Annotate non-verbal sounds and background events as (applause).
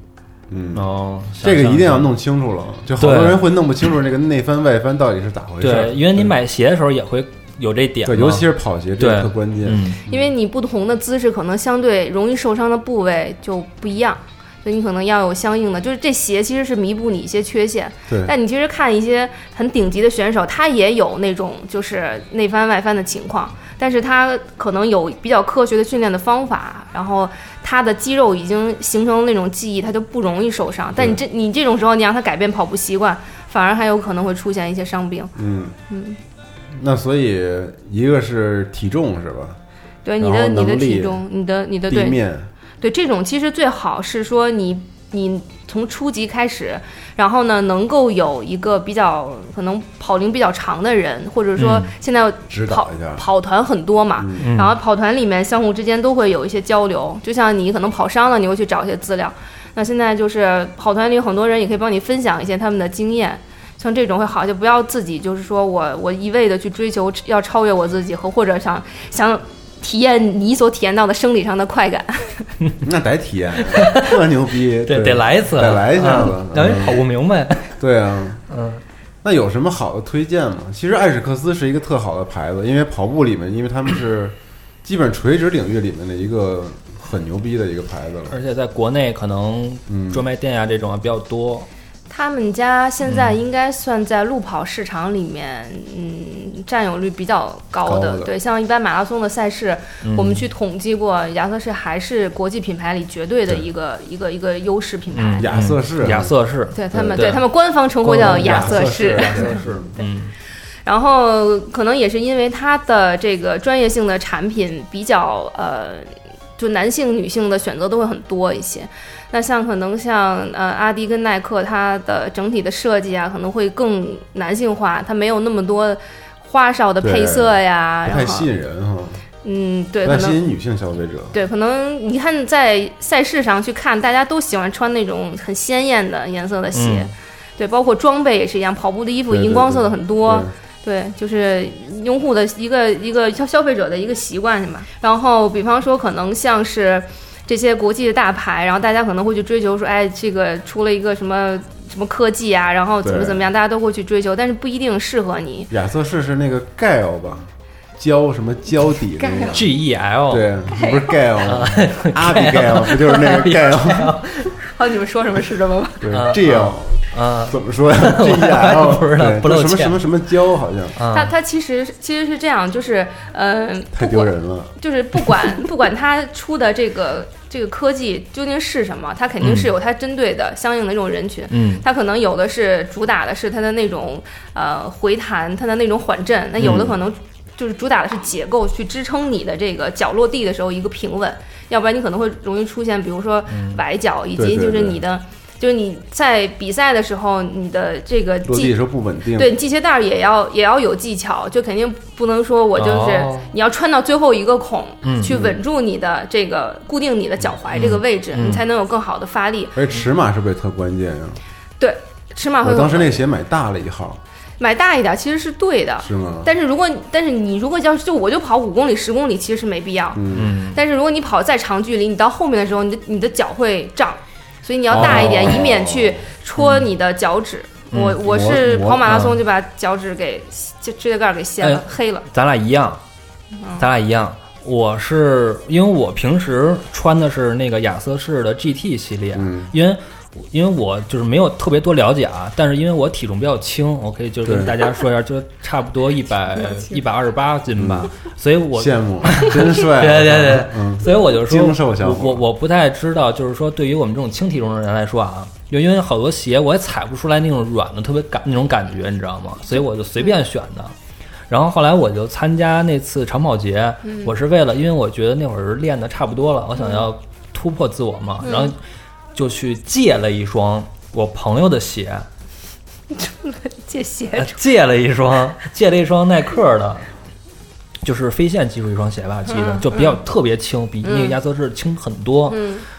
嗯，哦，想这个象一定要中弄清楚了，就好多对人会弄不清楚这个内翻外翻到底是咋回事儿。对，因为你买鞋的时候也会有这点嘛，对，尤其是跑鞋，这对个特关键。嗯，因为你不同的姿势，可能相对容易受伤的部位就不一样，所以你可能要有相应的，就是这鞋其实是弥补你一些缺陷。对，但你其实看一些很顶级的选手，他也有那种就是内翻外翻的情况，但是他可能有比较科学的训练的方法，然后他的肌肉已经形成那种记忆，他就不容易受伤。但你这你这种时候，你让他改变跑步习惯，反而还有可能会出现一些伤病。嗯那所以一个是体重是吧？对你然的后你的能力体重，你的你的地对面，对，这种其实最好是说你你从初级开始，然后呢能够有一个比较可能跑龄比较长的人，或者说嗯现在指跑导一下跑团很多嘛。嗯然后跑团里面相互之间都会有一些交流，就像你可能跑伤了，你会去找一些资料。那现在就是跑团里有很多人也可以帮你分享一些他们的经验，像这种会好，就不要自己就是说我我一味的去追求要超越我自己和或者想想体验你所体验到的生理上的快感。那得体验，啊 (laughs) 特牛逼， (laughs) 对，得来一次，得来一下子嗯，让人跑不明白，对啊。嗯，那有什么好的推荐吗？其实艾史克斯是一个特好的牌子，因为跑步里面，因为他们 (coughs) 是基本垂直领域里面的一个很牛逼的一个牌子了。而且在国内可能嗯专卖店啊这种啊比较多，他们家现在应该算在路跑市场里面，嗯，占有率比较高的。高嗯的对，像一般马拉松的赛事，我们去统计过，亚瑟士还是国际品牌里绝对的一个一个一个优势品牌。嗯，亚瑟士啊亚瑟士，对他们，对他们官方称呼叫呃亚瑟瑟士，亚瑟士，嗯然后可能也是因为它的这个专业性的产品比较呃，就男性女性的选择都会很多一些。那像可能像呃阿迪跟耐克，它的整体的设计啊，可能会更男性化，它没有那么多花哨的配色呀，不太然吸后引人哈，嗯，对，不可太吸能。引女性消费者。对，可能你看在赛事上去看，大家都喜欢穿那种很鲜艳的颜色的鞋，嗯对，包括装备也是一样，跑步的衣服对对荧光色的很多，对对，就是用户的一个一个消消费者的一个习惯嘛。然后，比方说，可能像是这些国际的大牌，然后大家可能会去追求说，哎，这个出了一个什么什么科技啊，然后怎么对怎么样，大家都会去追求，但是不一定适合你。亚瑟士是那个盖 l 吧，胶什么胶底那个。 ，G E L，对，不是 Gail 吗？啊阿比 Gail 不就是那个 Gail？好，你们说什么是什 (laughs) 么吧。对嗯，Gail 啊怎么说呀？G L 不知道不露什么怯什么什么胶好像它啊，它其实其实是这样，就是呃，太丢人了。就是不管 (laughs) 不管它出的这个这个科技究竟是什么，它肯定是有它针对的相应的这种人群。嗯它可能有的是主打的是它的那种呃回弹，它的那种缓震，那嗯有的可能就是主打的是结构去支撑你的这个脚落地的时候一个平稳，要不然你可能会容易出现比如说崴脚，嗯以对及对就对是你的就是你在比赛的时候你的这个落地技的时候不稳定，对系鞋带儿也要也要有技巧，就肯定不能说我就是哦你要穿到最后一个孔、嗯去稳住你的这个固定你的脚踝这个位置，嗯你才能有更好的发力。而且尺码是不是也特关键呀？对，尺码会我有当时那鞋买大了一号，买大一点其实是对的，是吗？但是如果但是你如果要是就我就跑五公里十公里其实是没必要，嗯，但是如果你跑再长距离，你到后面的时候，你的你的脚会胀，所以你要大一点，哦以免去戳你的脚趾。嗯我我是磨跑马拉松嗯就把脚趾给就指甲盖儿给掀了、哎黑了，咱俩一样，咱俩一样。我是因为我平时穿的是那个亚瑟士的 GT 系列，嗯因为因为我就是没有特别多了解啊，但是因为我体重比较轻，我可以就是跟对大家说一下，就差不 (laughs) 多一百一百二十八斤吧，所以我羡 (laughs) 慕，真帅啊！对对对嗯，所以我就说，精瘦小我伙我我不太知道，就是说对于我们这种轻体重的人来说啊，因为因为好多鞋我也踩不出来那种软的特别感那种感觉，你知道吗？所以我就随便选的。然后后来我就参加那次长跑节，我是为了，因为我觉得那会儿练的差不多了，我想要突破自我嘛，然后就去借了一双我朋友的鞋，借鞋呃借了一双，借了一双耐克的，就是飞线技术一双鞋吧，记得就比较特别轻，比那个亚瑟士轻很多。嗯，